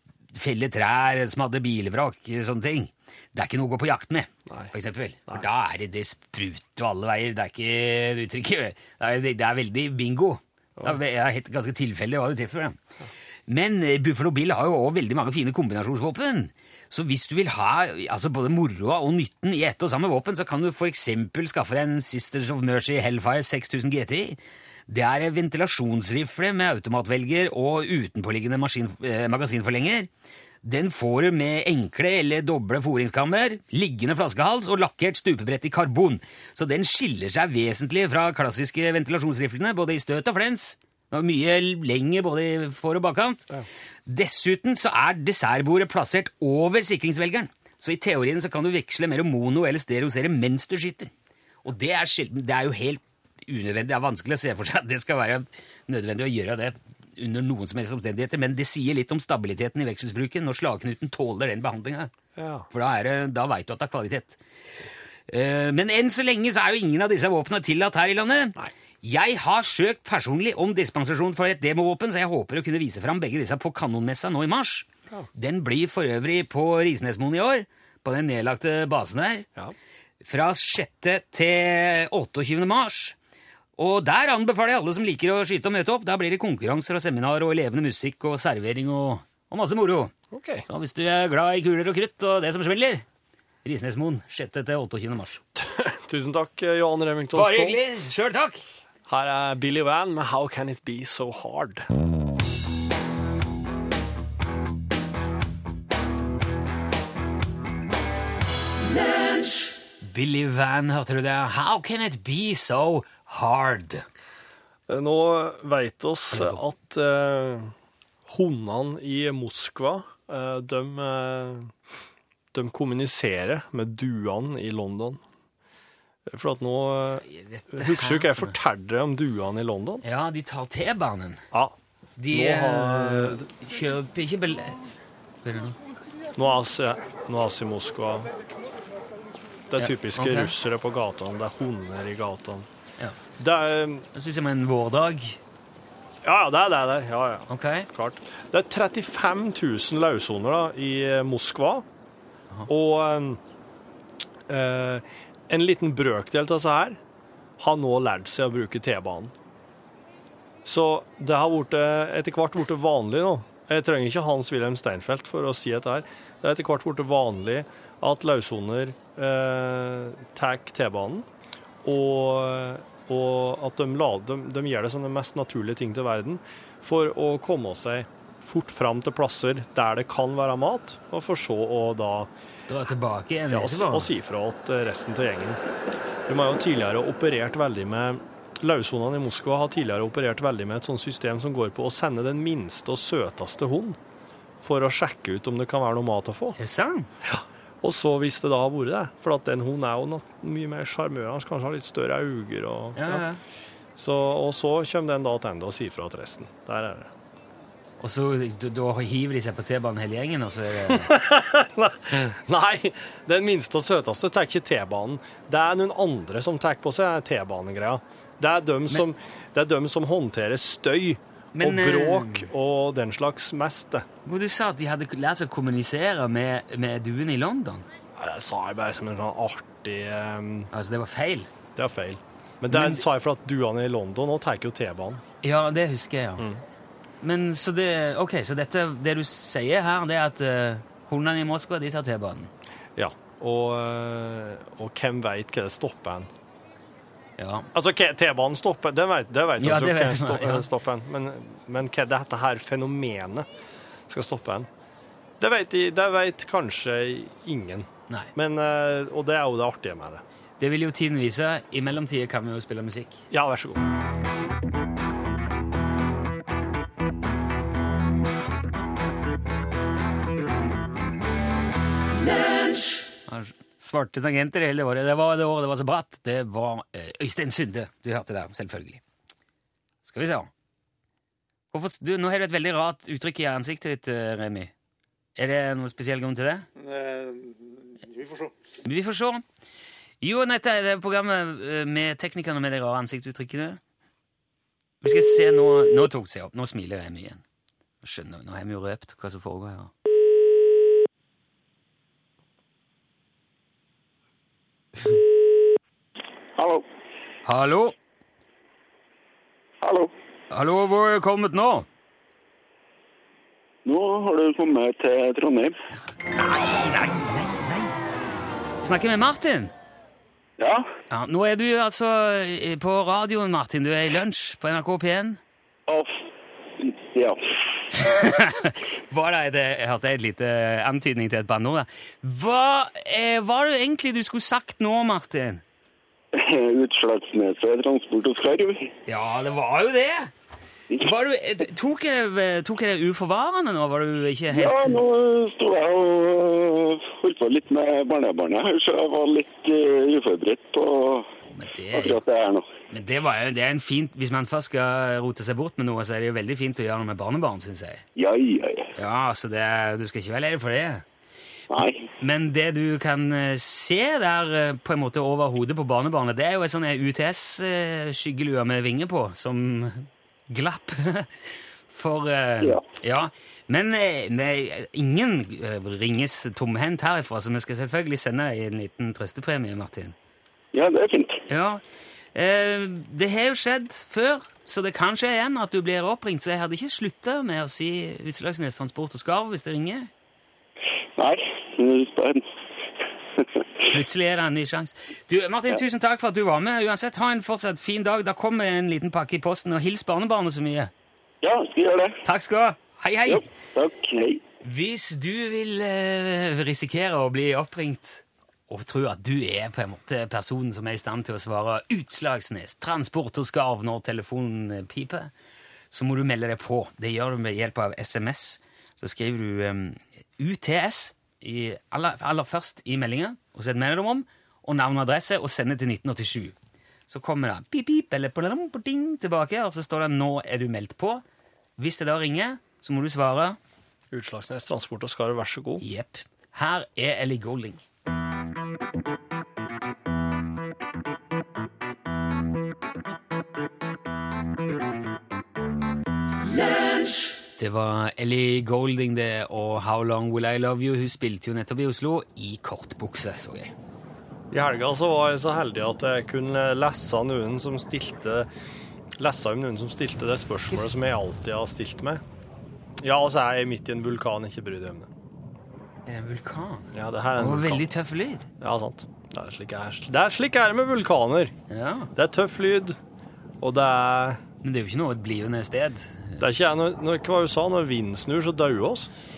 Felle trær, smadre bilvrak, sånne ting. Det er ikke noe å gå på jakt med, Nei. for eksempel. For da er det det spruter alle veier. Det er ikke uttrykket. Det er, det er veldig bingo. Det er, det er ganske tilfeldig hva du treffer. Da. Men eh, Buffalo Bill har jo også veldig mange fine kombinasjonsvåpen. Så hvis du vil ha altså både moroa og nytten i ett og samme våpen, så kan du f.eks. skaffe deg en Sisters of Mercy Hellfire 6000 GTI. Det er en ventilasjonsrifle med automatvelger og utenpåliggende maskin, eh, magasinforlenger. Den får du med enkle eller doble foringskammer, liggende flaskehals og lakkert stupebrett i karbon. Så den skiller seg vesentlig fra klassiske ventilasjonsriflene, både i støt og flens. Den var mye lenger både i for- og bakkant. Dessuten så er dessertbordet plassert over sikringsvelgeren. Så i teorien så kan du veksle mellom mono eller stereosere mens du skyter. Og det er, sjelden, det er jo helt unødvendig. Det er vanskelig å se for seg at det skal være nødvendig å gjøre det under noen som helst omstendigheter, men det sier litt om stabiliteten i vekselsbruken når slagknuten tåler den behandlinga. Ja. For da, er det, da veit du at det er kvalitet. Eh, Men enn så lenge så er jo ingen av disse våpnene tillatt her i landet. Nei. Jeg har søkt personlig om dispensasjon for et demovåpen, så jeg håper å kunne vise fram begge disse på Kanonmessa nå i mars. Den blir for øvrig på Risnesmoen i år, på den nedlagte basen der. Ja. Fra 6. til 28. mars. Og der anbefaler jeg alle som liker å skyte og møte opp. Da blir det konkurranser og seminar og levende musikk og servering og, og masse moro. Ok. Så hvis du er glad i kuler og krutt og det som smeller, Risnesmoen 6. til 28. mars. Tusen takk, Johan Remington Bare hyggelig. Sjøl takk. Her er Billy Van med 'How Can It Be So Hard'. Billy Van, hørte du det? How can it be so hard? Eh, nå veit oss at eh, hundene i Moskva, eh, de, eh, de kommuniserer med duene i London. For at nå eh, Husker du ikke jeg fortalte om duene i London? Ja, de tar T-banen. Ja. De Nå har- eh, kjøper ikke bel... Nå? Er vi i Moskva. Det er Ja, typiske ok. russere på gatene. Det er hunder i gatene. Ja. Det er Det synes det er en vårdag. Ja, ja, det er det der. Ja, ja. Okay. Klart. Det er 35 000 løshunder i Moskva. Moskva. Og eh, eh, en liten brøkdel av disse her har nå lært seg å bruke T-banen. Så det har vært, etter hvert blitt vanlig nå. Jeg trenger ikke Hans-Wilhelm Steinfeld for å si dette her. Det er etter hvert blitt vanlig at løshunder eh, tar T-banen, og, og at de, de, de gjør det som den mest naturlige ting til verden for å komme seg fort fram til plasser der det kan være mat, og for så å da Dra tilbake igjen. ja, og, og si fra til resten av gjengen. De har jo tidligere operert veldig med Løshundene i Moskva har tidligere operert veldig med et sånt system som går på å sende den minste og søteste hund for å sjekke ut om det kan være noe mat å få. Er det sant? Og så hvis det da har vært det, for at den hunden er jo mye mer sjarmørende, kanskje har litt større øyne og Ja, ja. Så, Og så kommer den da tilbake og sier fra til resten. Der er det. Og så da, hiver de seg på T-banen hele gjengen, og så er det Nei, den minste og søteste tar ikke T-banen. Det er noen andre som tar på seg T-banegreia. Det er dem som, det er dem som håndterer støy Men, og eh, bråk og den slags mest. Hvor du sa at de hadde lært seg å kommunisere med, med duene i London. Ja, Det sa jeg bare som en sånn artig um... Altså, det var feil. Det var feil. Men det Men- sa jeg for at duene i London nå tar jo T-banen. Ja, det husker jeg, ja. Mm. Men så det Ok, så dette, det du sier her, det er at uh, hundene i Moskva, de tar T-banen. Ja. Og, eh, og hvem veit hva det stopper hen? Ja. Altså, T-banen stopper, det vet, det vet Ja, det vet ja. stopper en. Men, men hva dette her fenomenet skal stoppe en? det vet, de- det vet kanskje ingen. Nei. Men, eh, og det er jo det artige med det. Det vil jo tiden vise. I mellomtida kan vi jo spille musikk. Ja, vær så god. Svarte tangenter hele året. Det var det året det var så bratt. Det var eh, Øystein Sunde du hørte der, selvfølgelig. Skal vi se. Hvorfor, du, nå har du et veldig rart uttrykk i ansiktet ditt, eh, Remi. Er det noen spesiell grunn til det? Vi får se. Vi får se. Jo, dette er det programmet eh, med teknikerne med de rare ansiktsuttrykkene. Vi skal se nå Nå tok det seg opp. Nå smiler Remi igjen. Skjønner. Nå har vi jo røpt hva som foregår her. Hallo. Hallo? Hallo. Hallo, hvor er du kommet nå? Nå har du kommet til Trondheim. Nei, nei, nei, nei. Snakker med Martin? Ja, Ja, nå er du altså på radioen, Martin. Du er i lunsj på NRK P1. off. Ja. Var det et, jeg hørte en liten antydning til et band nå. Hva eh, var det egentlig du skulle sagt nå, Martin? Utslagsneset transport og skarv. Ja, det var jo det! Var du, eh, tok, jeg, tok jeg det uforvarende nå? Var du ikke helt Ja, nå sto jeg og holdt på litt med barnebarnet så jeg var litt uh, uforberedt på akkurat det her nå. Men det, var det er en fint, Hvis man først skal rote seg bort med noe, så er det jo veldig fint å gjøre noe med barnebarn, syns jeg. Ja, ja, ja. Ja, så det, er- Du skal ikke være lei deg for det. Nei. Men det du kan eh, se der eh, på en måte over hodet på barnebarnet, det er jo ei sånn UTS-skyggelue med vinger på, som glapp. For eh, Ja. ja. Men eh, nei, ingen eh, ringes tomhendt herifra, så vi skal selvfølgelig sende deg en liten trøstepremie, Martin. Ja, det er fint. Ja. Eh, det har jo skjedd før, så det kan skje igjen at du blir oppringt, så jeg hadde ikke slutta med å si Utslagsnes Transport og Skarv hvis det ringer. Nei, Plutselig er det en ny sjanse. Martin, Martin, tusen takk for at du var med. Uansett, ha en fortsatt fin dag. Da kommer en liten pakke i posten, og hils barnebarnet så mye. Ja, skal gjøre det. Takk skal du ha. Hei, hei. Jo, takk. Hei. Hvis du vil eh, risikere å bli oppringt og tror at du er på en måte personen som er i stand til å svare Utslagsnes, transport og skarv når telefonen piper, så må du melde deg på. Det gjør du med hjelp av SMS. Så skriver du um, UTS i aller, aller først i meldingen, og setter om, og navn og adresse, og sender til 1987. Så kommer det pip, pip, eller podam, ding, tilbake, og så står det 'Nå er du meldt på'. Hvis det da ringer, så må du svare Utslagsnes Transport og Skarv, vær så god. Jepp. Her er Ellie Golding. Det var Ellie Golding det, og How Long Will I Love You. Hun spilte jo nettopp i Oslo i kortbukse, så jeg. I helga så var jeg så heldig at jeg kunne lese noen som stilte lese om noen som stilte det spørsmålet som jeg alltid har stilt meg. Ja, altså, jeg er midt i en vulkan, ikke bry deg om det. Er det en vulkan? Ja, det her er Det en var vulkan. veldig tøff lyd. Ja, sant. Det er slik er, det er slik er med vulkaner. Ja. Det er tøff lyd, og det er Men det er jo ikke noe et blivende sted. Det er ikke når, når, Hva du sa? Når vinden snur, så dauer oss.